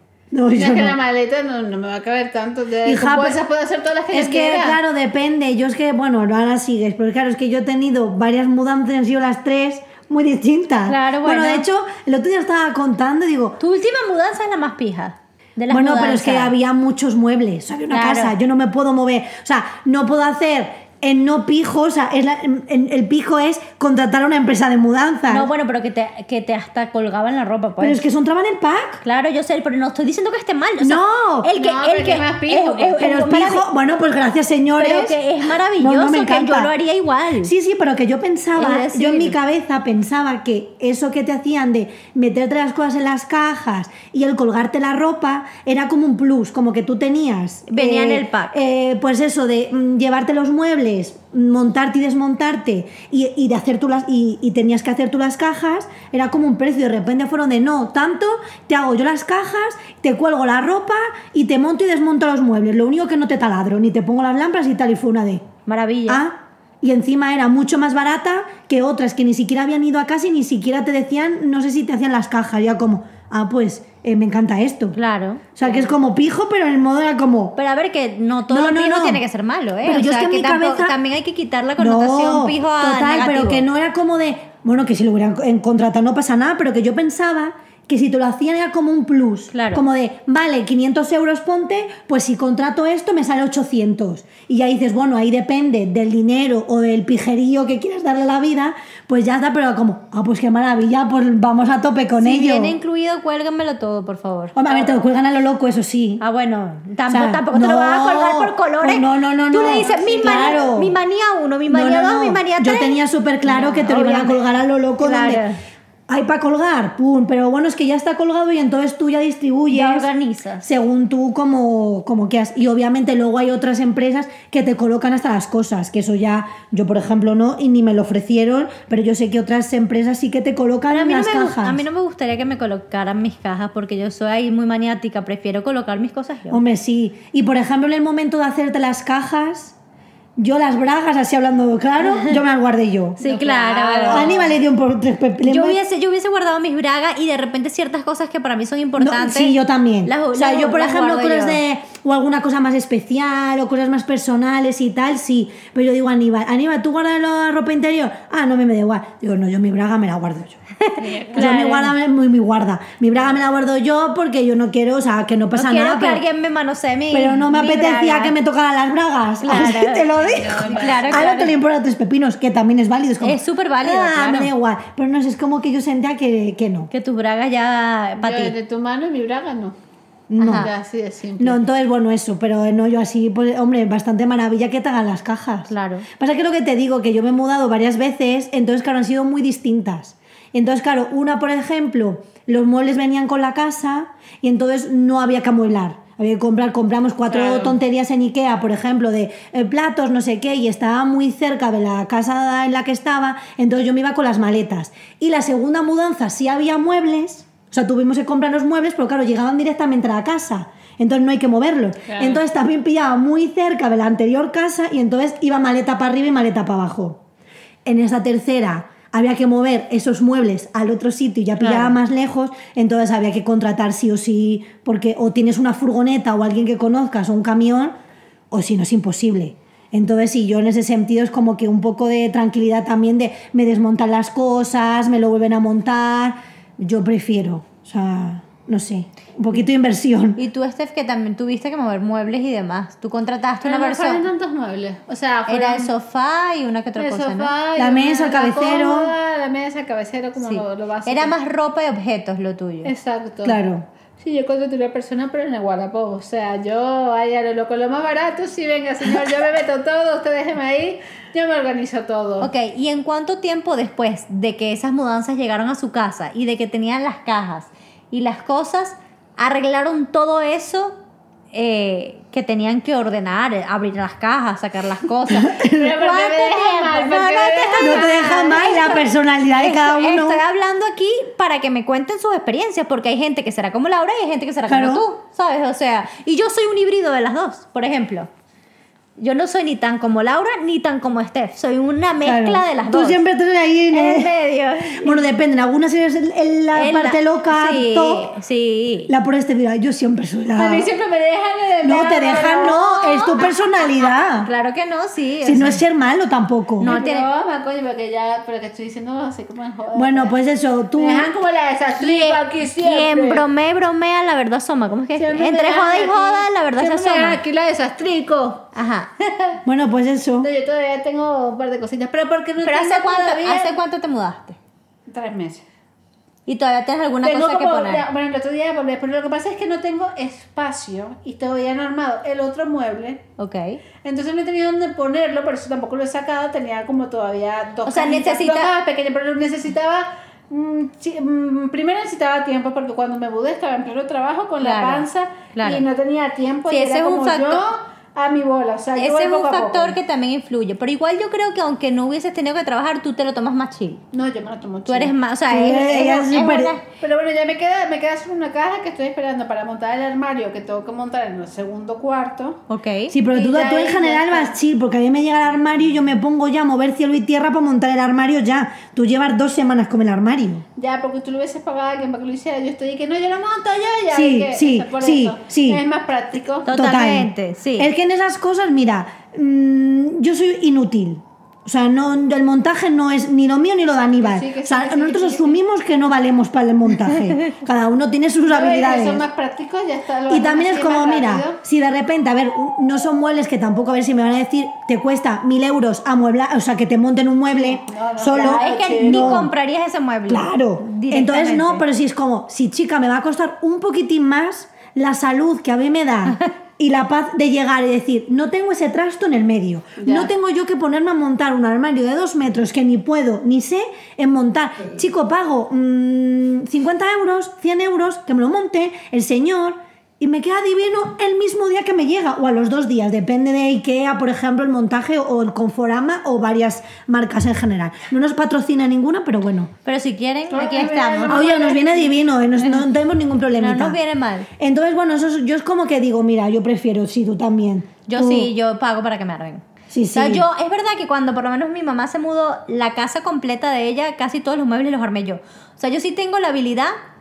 No, Ya yo que no. la maleta no, no me va a caber tanto. De, Hija, con pero- bolsas puedo hacer todas las que Es yo que, quiera. claro, depende. Yo es que, bueno, ahora sigues. Pero claro, es que yo he tenido varias mudanzas, han sido las tres muy distintas. Claro, de bueno. hecho, el otro día estaba contando y digo, Tu última mudanza es la más pija. De las bueno, pero es que mudanzas. había muchos muebles, había una Claro. casa, yo no me puedo mover, o sea, no puedo hacer en no pijo, o sea, es la- en- en- el pijo es contratar a una empresa de mudanza. No, bueno, pero que te, que te hasta colgaban la ropa, pues. Pero es que eso entraba en el pack. Claro, yo sé, pero no estoy diciendo que esté mal. o sea, No. el que, No, el pero que es más pijo, pues. Pero lo el pijo, marav- bueno, pues gracias señores. eh, pero que es No, no, maravilloso, me que yo encanta. lo haría igual. Sí, sí, pero que yo pensaba, Es decir- yo en mi cabeza pensaba que eso que te hacían de meterte las cosas en las cajas y el colgarte la ropa era como un plus, como que tú tenías. Venía en el pack. eh, pues eso, de mm, llevarte los muebles, montarte y desmontarte y, y de hacer tú las, y, y tenías que hacer tú las cajas, era como un precio. De repente fueron de no, tanto te hago yo las cajas, te cuelgo la ropa y te monto y desmonto los muebles. Lo único que no te taladro, ni te pongo las lámparas y tal, y fue una de. Maravilla. Ah, y encima era mucho más barata que otras que ni siquiera habían ido a casa y ni siquiera te decían, no sé si te hacían las cajas. Ya como, ah, pues eh, me encanta esto. Claro. O sea, que es como pijo, pero en el modo era como. Pero a ver, que no todo No, no, pijo no. tiene que ser malo, ¿eh? Pero o yo es sea, que en mi tampoco- cabeza- también hay que quitar la connotación no, pijo a total, pero negativo. que no era como de. Bueno, que si lo hubieran en- contratado no pasa nada, pero que yo pensaba que si te lo hacían era como un plus. Claro. Como de, vale, 500 euros ponte, pues si contrato esto me sale 800. Y ya dices, bueno, ahí depende del dinero o del pijerío que quieras darle a la vida, pues ya está, pero como, ah, pues qué maravilla, pues vamos a tope con Si ello. viene incluido, cuélgamelo todo, por favor. Hombre, a ver, te lo cuelgan a lo loco, eso sí. Ah, bueno, tampoco, O sea, tampoco te lo no, van a colgar por colores. pues no, no, no, Tú no. le dices, mi, Sí, manía, claro. mi manía 1, mi manía 2, mi manía 3. Yo tenía súper claro No, que te lo iban a obviamente. colgar a lo loco Claro. donde hay para colgar, pum, pero bueno, es que ya está colgado y entonces tú ya distribuyes Ya organizas. según tú como, como quieras. Y obviamente luego hay otras empresas que te colocan hasta las cosas, que eso ya yo por ejemplo no y ni me lo ofrecieron, pero yo sé que otras empresas sí que te colocan Pero a mí, no las me, gu- cajas. a mí no me gustaría que me colocaran mis cajas porque yo soy ahí muy maniática, prefiero colocar mis cosas yo. Hombre, sí. Y por ejemplo, en el momento de hacerte las cajas, yo las bragas, así hablando claro, yo me las guardé yo. Sí, No, claro. claro. A Aníbal le dio un por tres pe- le- Yo hubiese, yo hubiese guardado mis bragas y de repente ciertas cosas que para mí son No, importantes. sí, yo también. las- o sea, las- yo, por las ejemplo, guardo cosas yo. de. O alguna cosa más especial, o cosas más personales y tal, sí. Pero yo digo, Aníbal, Aníbal, ¿tú guardas la ropa interior? Ah, no, me, me da igual. Digo, no, yo mi braga me la guardo yo. Yo mi Claro. guarda, me- mi, mi guarda, mi braga me la guardo yo porque yo no quiero, o sea, que no pasa quiero nada. que pero- alguien me manosee mi Pero no me mi apetecía braga. que me tocaran las bragas. Claro. Así te lo digo. No, claro, Ahora claro. te le importan tus pepinos, que también es válido. Es como, Es súper válido, Ah, claro. me da igual. Pero no sé, es como que yo sentía que, que no. Que tus bragas ya Yo para ti. de tu mano y mi braga no. No. Ajá. Ya, así de simple. No, entonces, bueno, eso, pero eh, no, yo así, pues, hombre, bastante maravilla que te hagan las cajas. Claro. Pasa que lo que te digo, que yo me he mudado varias veces, entonces, claro, han sido muy distintas. Entonces, claro, una, por ejemplo, los muebles venían con la casa y entonces no había que amueblar. Había que comprar, compramos cuatro Claro. tonterías en Ikea, por ejemplo, de eh, platos, no sé qué, y estaba muy cerca de la casa en la que estaba, entonces yo me iba con las maletas. Y la segunda mudanza sí había muebles, o sea, tuvimos que comprar los muebles, pero claro, llegaban directamente a la casa, entonces no hay que moverlos. Claro. Entonces también pillaba muy cerca de la anterior casa y entonces iba maleta para arriba y maleta para abajo. En esta tercera había que mover esos muebles al otro sitio y ya pillaba Claro. más lejos, entonces había que contratar sí o sí, porque o tienes una furgoneta o alguien que conozcas o un camión, o si no es imposible. Entonces, sí, yo en ese sentido es como que un poco de tranquilidad también de me desmontan las cosas, me lo vuelven a montar. Yo prefiero, o sea, no sé, un poquito de inversión. Y tú, Steph, que también tuviste que mover muebles y demás. Tú contrataste Pero una no fueron persona. tantos muebles. O sea, fueron Era el sofá y una que otra el cosa, ¿no? sofá, La y una mesa, el cabecero. cómoda, la mesa, el cabecero, como Sí. lo, lo básico. Era más ropa y objetos lo tuyo. Exacto. Claro. Sí, yo contraté una persona, pero en el guardapó. O sea, yo, ay, a lo loco, lo más barato, sí, venga, señor, yo me meto todo, usted déjeme ahí, yo me organizo todo. Ok, ¿y en cuánto tiempo después de que esas mudanzas llegaron a su casa y de que tenían las cajas y las cosas, arreglaron todo eso eh, que tenían que ordenar, abrir las cajas, sacar las cosas? Pero porque me dejan mal, tiempo? porque me dejan No te deja mal la personalidad de cada Estoy- uno. Estoy hablando aquí para que me cuenten sus experiencias, porque hay gente que será como Laura y hay gente que será Claro. como tú, ¿sabes? O sea, y yo soy un híbrido de las dos, por ejemplo. Yo no soy ni tan como Laura ni tan como Steph, soy una mezcla Claro. de las Tú dos. siempre estás ahí en en el- medio. Bueno, depende, en algunas eres el- el- la En parte loca, sí, top. Sí. La por este dirá, yo siempre soy la. A mí siempre me dejan en el No lado, te dejan, no, es tu personalidad. Claro que no, sí. Si o no sea, es ser malo tampoco. No, No, tiene- tiene... broma, coño, porque ya, pero que estoy diciendo, no sé cómo es joder. Bueno, pues eso, tú. me dejan como la desastripa aquí siempre. Quien bromea, y bromea, la verdad asoma. ¿Cómo es que? es? Siempre me Entre dejan joda y aquí. joda, la verdad se Siempre me dejan asoma. aquí la desastrico. Ajá. Bueno, pues eso. No, yo todavía tengo un par de cositas, pero ¿por qué no Pero tengo ¿hace cuánto, todavía? ¿hace cuánto te mudaste? Tres meses. Y todavía tienes alguna tengo cosa que como- poner. ya, bueno, el otro día volví, pero lo que pasa es que no tengo espacio y todavía no he armado el otro mueble. Ok. Entonces no he tenido dónde ponerlo, por eso tampoco lo he sacado. Tenía como todavía dos O sea, cajitas- necesita- dos cajas pequeñas, pero necesitaba... mm, sí, mm, primero necesitaba tiempo porque cuando me mudé estaba en pleno trabajo con Claro, la panza claro. y no tenía tiempo Sí, y ese era es un como factor- yo a mi bola. O sea, yo voy Ese es un poco a poco. factor que también influye. Pero igual yo creo que aunque no hubieses tenido que trabajar, tú te lo tomas más chill. No, yo me lo tomo Tú chill. eres más. O sea, Sí, es, es- ella es es súper- una- Pero bueno, ya me queda, me queda solo una caja que estoy esperando para montar el armario que tengo que montar en el segundo cuarto. Ok. Sí, pero tú, Y ya tú en ahí general ya está. vas chill, porque a mí me llega el armario y yo me pongo ya a mover cielo y tierra para montar el armario ya. Tú llevas dos semanas con el armario. Ya, porque tú lo hubieses pagado a alguien para que lo hiciera. Yo estoy que no, yo lo monto yo ya. Sí, y que- sí, o sea, por sí, eso. sí. Es más práctico. To- Totalmente, Total. sí. Es que en esas cosas, mira, mm, yo soy inútil. O sea, no, el montaje no es ni lo mío ni lo de Aníbal. Que sí, que o sea, sí, que sí, nosotros que sí, que asumimos que no valemos para el montaje. Cada uno tiene sus No, y que habilidades. Son más prácticos, ya está. lo Y hago también es así como, más mira, rápido. si de repente, a ver, un- no son muebles que tampoco, a ver si me van a decir, te cuesta mil euros amueblar, o sea, que te monten un mueble No, no, solo. claro, Es que sí. ni No. comprarías ese mueble. Claro. Entonces no, pero si es como, si chica, me va a costar un poquitín más la salud que a mí me da y la paz de llegar y decir, no tengo ese trasto en el medio, Ya. no tengo yo que ponerme a montar un armario de dos metros que ni puedo ni sé en montar. Chico, pago mm, 50 euros, 100 euros, que me lo monte el señor. Y me queda divino el mismo día que me llega, o a los dos días, depende de IKEA, por ejemplo, el montaje o el Conforama o varias marcas en general. No nos patrocina ninguna, pero bueno. Pero si quieren, Claro, aquí mira, estamos. no, Ah, Oye, nos viene divino, eh, nos- no tenemos ningún No problema. nos viene mal. Entonces, bueno, eso es- yo es como que digo, mira, yo prefiero, sí, tú también. Yo Tú- sí, yo pago para que me arreglen. Sí, O sea, sí. yo, es verdad que cuando por lo menos mi mamá se mudó, la casa completa de ella, casi todos los muebles los armé yo. O sea, yo sí tengo la habilidad,